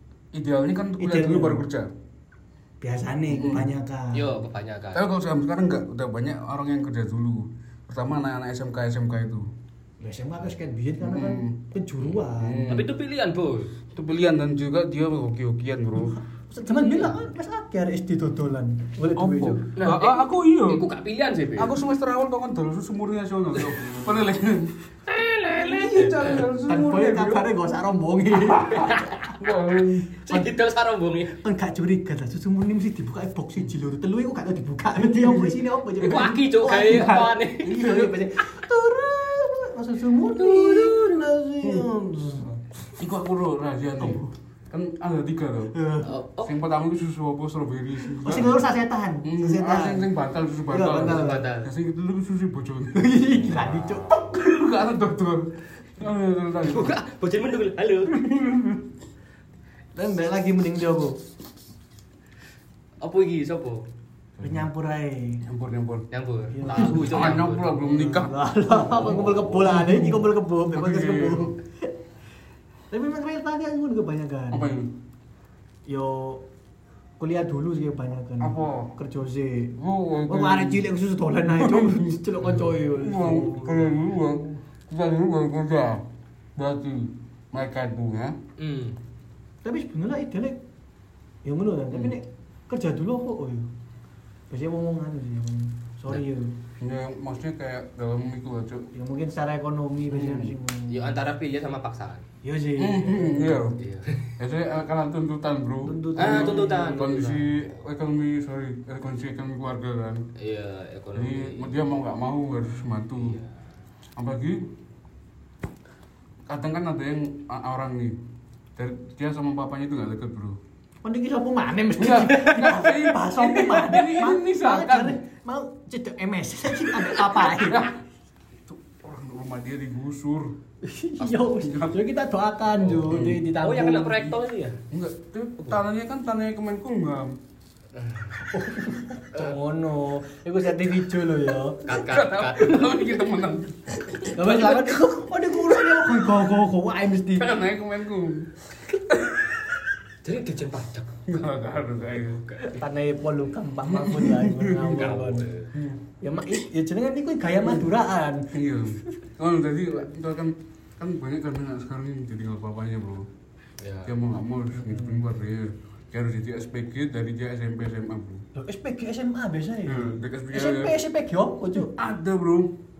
Idealnya kan kuliah Idealnya. dulu baru kerja. Biasanya kebanyakan. Yo, kebanyakan. Tapi kalau sekarang sekarang enggak, udah banyak orang yang kerja dulu. Pertama anak-anak SMK SMK itu. Ya SMA kan sekian biyen karena kan kejuruan. Tapi itu pilihan, Bos. Itu pilihan dan juga dia hoki-hokian, Bro. Cuman bilang kan pas akhir SD dodolan. Boleh duit. Opo? Jo. Nah, a- Ah, aku iya. eh, Aku gak pilihan sih, Be. Aku semester awal kok kan dulu sumur nasional. Penelek. Iya, cari dulu Eh, Kan sumur. boleh kabarnya gak usah rombongi. Sing didol sarombonge. Kan gak curiga lah susu murni mesti dibuka box siji lho. Telu iku gak tau dibuka. Nanti opo sini opo jadi. Iku aki, Cuk, gawe apaan nih? Iya, iya, pasti. Turu masuk sumur. Turu nasi. Hmm. Iku aku ro rahasia nih. Kan ada tiga tuh. Oh, oh, Sing pertama itu susu apa strawberry. susu- Masih ngurus sasetan. Hmm, ah, sing Sasetan. sing bantal susu Iya, bantal. bantal. Bantal. Nah, Sing itu lu susu bojol. Gila nih, Cuk. Enggak ada dokter. Ah, buka. Bocil mendung. Halo. Dan balik lagi mending jogo. Apa iki sapa? Nyampur ae. Nyampur nyampur. Nyampur. Iya. Tahu, Cuk. Ah, nyampur lah belum nikah. Lah, lah, apa kumpul kebo lah, ada ini kumpul kebo, memang kes kebo. Tapi memang real tadi aku udah kebanyakan. Apa ini? Yo kuliah dulu sih kebanyakan. Apa? Kerja sih. Oh, Oh, arek cilik khusus dolan ae, Cuk. Celuk kanca yo. Kalau dulu gua kita dulu baru kerja. Berarti mereka itu ya. Hmm. Tapi sebenarnya idealnya ya ngono kan. Tapi nek kerja dulu aku oh yo. Biasanya ngomong anu sih, ngomong, sorry yo. Ya, maksudnya kayak dalam itu aja. Ya mungkin secara ekonomi biasanya sih. ngomong. Yo antara pilihan sama paksaan. Yo sih. Iya. Iya. Biasanya eh, karena tuntutan bro. Tuntutan. Ah, tuntutan. Kondisi ekonomi sorry, eh, kondisi ekonomi keluarga kan. Iya, Jadi ekonomi. dia mau nggak mau harus bantu. Iya. Apalagi kadang kan ada yang a- orang nih dari dia sama papanya itu nggak deket bro. Mending kita apa mana mesti? Iya. Bahasa apa mana? Ini- ini misalkan. mau cedek MS sampai apa Itu orang rumah dia digusur. yo yo kita doakan yo di ditabung. Oh, yang kena proyektor ini ya? Enggak, itu tanahnya kan tanahnya Kemenkumham. Oh, ngono iku setting hijau lo yo Kat, kat, Enggak kat. tahu, tahu kita menang. Gak apa-apa, oh di kurus ya, go go go go, wah mesti Tanahnya Kemenkum. Jadi dijen pajak. Enggak, enggak harus kayak. gitu. tanai polu kampang mahfud lah, iku ngawur. Ya mak, ya jenengan iku gaya Maduraan. Iya. Kalau jadi itu kan kan banyak kan anak sekarang yang jadi apa-apanya bro. Ya. Dia mau nggak mau harus ngidupin keluarganya. Dia harus jadi SPG dari dia SMP SMA bro. Loh, SPG SMA biasa ya. Iya, dek SPG SMP ya. SPG opo, Cuk? Ada bro.